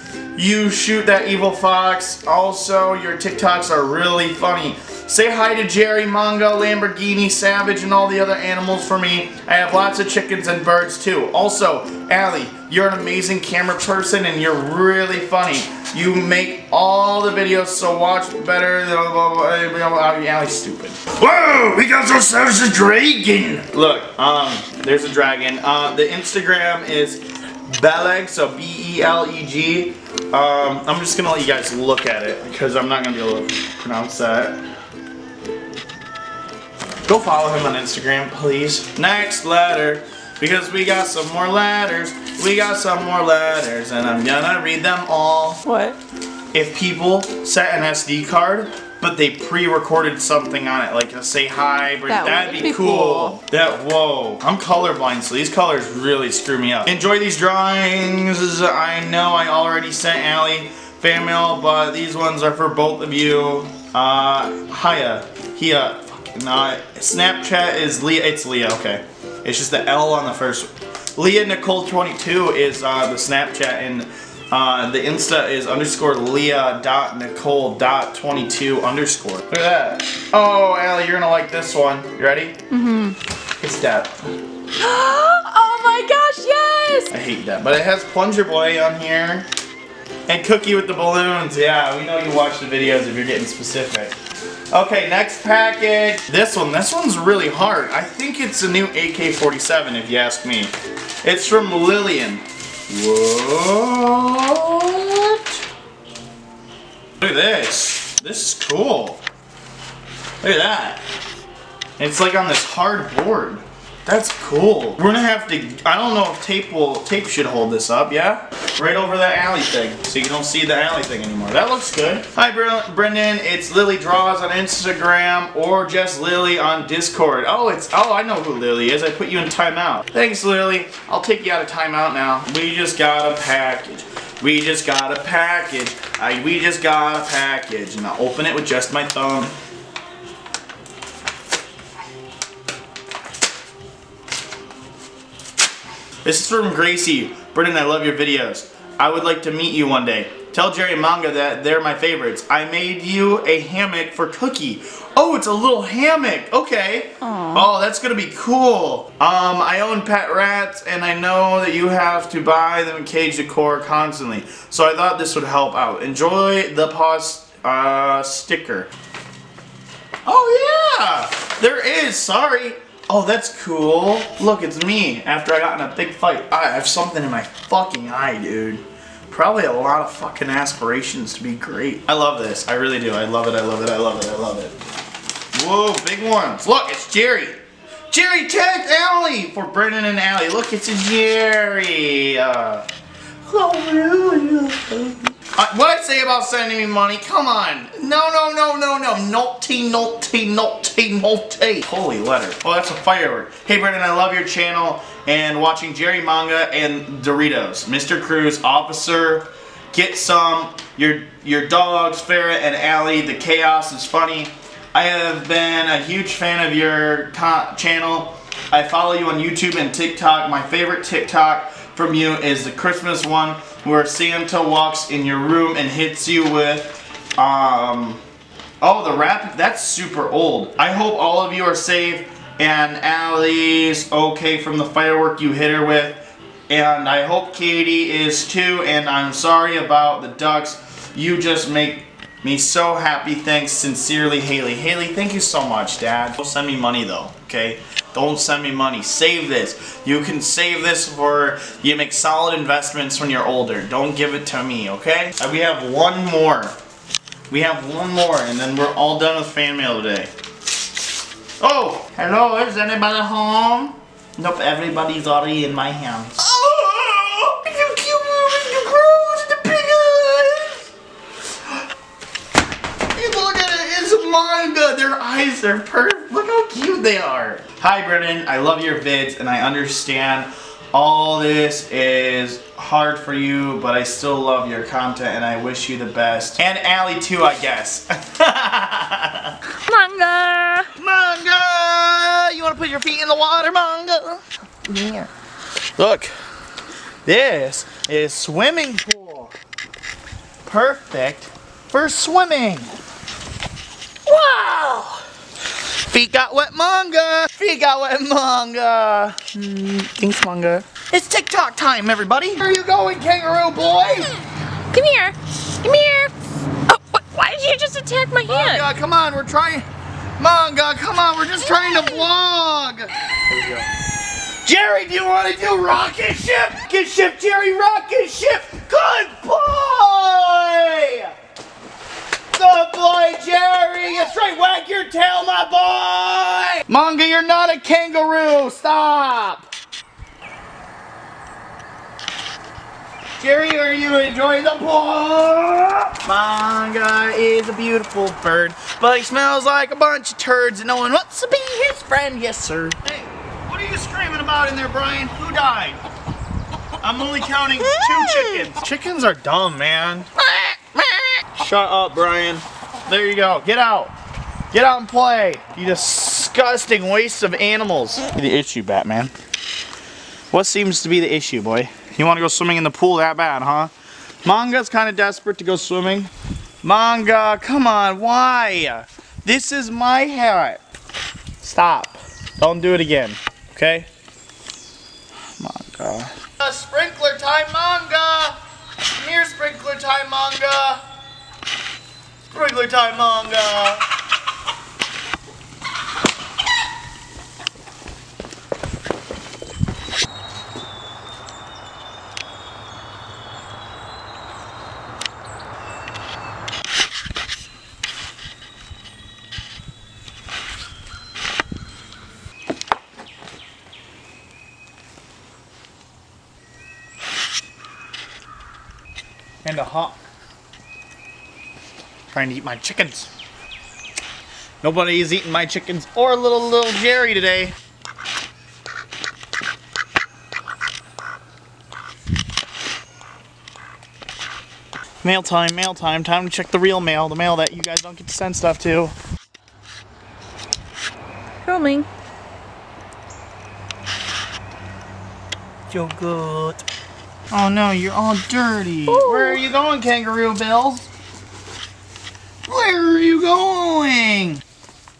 you shoot that evil fox. Also, your TikToks are really funny. Say hi to Jerry, Mongo, Lamborghini, Savage, and all the other animals for me. I have lots of chickens and birds too. Also, Alli, you're an amazing camera person and you're really funny. You make all the videos so watch better than Alli's stupid. Whoa, we got ourselves a dragon. Look, um, there's a dragon. Uh, the Instagram is Beleg, so B-E-L-E-G. Um, I'm just gonna let you guys look at it because I'm not gonna be able to pronounce that. Go follow him on Instagram, please. Next letter, because we got some more letters. We got some more letters, and I'm gonna read them all. What? If people set an SD card, but they pre-recorded something on it, like a say hi, but That that'd be, be cool. cool. That whoa, I'm colorblind, so these colors really screw me up. Enjoy these drawings. I know I already sent Alli fan mail, but these ones are for both of you. Uh, hiya, Hia, fucking No, Snapchat is Leah. It's Leah. Okay, it's just the L on the first. Leah Nicole 22 is uh, the Snapchat, and uh, the Insta is underscore Leah dot Nicole dot 22 underscore. Look at that. Oh, Alli, you're gonna like this one. You ready? Mm-hmm. It's that. oh my gosh, yes! I hate that, but it has Plunger Boy on here. And Cookie with the balloons. Yeah, we know you watch the videos if you're getting specific. Okay, next package. This one, this one's really hard. I think it's a new AK-47 if you ask me. It's from Lillian. What? Look at this. This is cool. Look at that. It's like on this hard board. That's cool. We're gonna have to, I don't know if tape will, tape should hold this up, yeah? Right over that alley thing, so you don't see the alley thing anymore. That looks good. Hi Bre- Brendan, it's Lily Draws on Instagram or just Lily on Discord. Oh, it's, oh, I know who Lily is. I put you in timeout. Thanks Lily. I'll take you out of timeout now. We just got a package. We just got a package. I, we just got a package. And I'll open it with just my thumb. This is from Gracie. Brendan, I love your videos. I would like to meet you one day. Tell Jerry and Monga that they're my favorites. I made you a hammock for Cookie. Oh, it's a little hammock. Okay. Oh, that's gonna be cool. Um, I own pet rats, and I know that you have to buy them in cage decor constantly. So I thought this would help out. Enjoy the pause uh, sticker. Oh yeah, there is. Sorry. Oh, that's cool. Look, it's me after I got in a big fight. I have something in my fucking eye, dude. Probably a lot of fucking aspirations to be great. I love this. I really do. I love it. I love it. I love it. I love it. Whoa, big ones. Look, it's Jerry. Jerry tagged Alli for Brendan and Alli. Look, it's a Jerry. Uh, uh, what I say about sending me money? Come on. No, no, no, no, no. Naughty, naughty, naughty, naughty. Holy letter. Oh, that's a firework. Hey, Brendan, I love your channel and watching Jerry Manga and Doritos. Mr. Cruz, Officer, get some. Your, your dogs, Farrah and Alli. The chaos is funny. I have been a huge fan of your channel. I follow you on YouTube and TikTok. My favorite TikTok from you is the Christmas one where Santa walks in your room and hits you with, um, oh, the rap, that's super old. I hope all of you are safe and Alli's okay from the firework you hit her with. And I hope Katie is too, and I'm sorry about the ducks. You just make me so happy. Thanks sincerely, Haley. Haley, thank you so much, Dad. Don't send me money though, okay? Don't send me money. Save this. You can save this for you make solid investments when you're older. Don't give it to me, okay? We have one more. We have one more, and then we're all done with fan mail today. Oh, hello, is anybody home? Nope, everybody's already in my hands. Oh, you cute, the big eyes. Look at it, it's Monga. Their eyes are perfect. Look how cute they are. Hi, Brennan. I love your vids, and I understand all this is hard for you, but I still love your content and I wish you the best. And Alli too, I guess. Monga! Monga! You wanna put your feet in the water, Monga? Yeah. Look, this is swimming pool. Perfect for swimming. Wow! Feet got wet Monga! Feet got wet Monga! Mm, thanks, Monga. It's TikTok time, everybody! Where are you going, kangaroo boy? Come here! Come here! Oh, what, why did you just attack my hand? Monga, come on, we're trying. Monga, come on, we're just trying to vlog! There we go. Jerry, do you want to do rocket ship? Rocket ship, Jerry, rocket ship! Good boy! Good boy, Jerry! That's right, wag your tail, my boy! Monga, you're not a kangaroo! Stop! Jerry, are you enjoying the pool? Monga is a beautiful bird, but he smells like a bunch of turds and no one wants to be his friend, yes sir. Hey, what are you screaming about in there, Brian? Who died? I'm only counting two chickens. Chickens are dumb, man. Shut up, Brian. There you go. Get out. Get out and play. You disgusting waste of animals. The issue, Batman. What seems to be the issue, boy? You want to go swimming in the pool that bad, huh? Monga's kind of desperate to go swimming. Monga, come on, why? This is my hat. Stop. Don't do it again, okay? Monga. Uh, sprinkler time, Monga! Come here, sprinkler time, Monga! Sprinkler time, Monga! and a hawk. Trying to eat my chickens. Nobody is eating my chickens or little little Jerry today. Mail time, mail time, time to check the real mail, the mail that you guys don't get to send stuff to. Filming. Yogurt. Oh no, you're all dirty. Where are you going, Kangaroo Bills? Where are you going?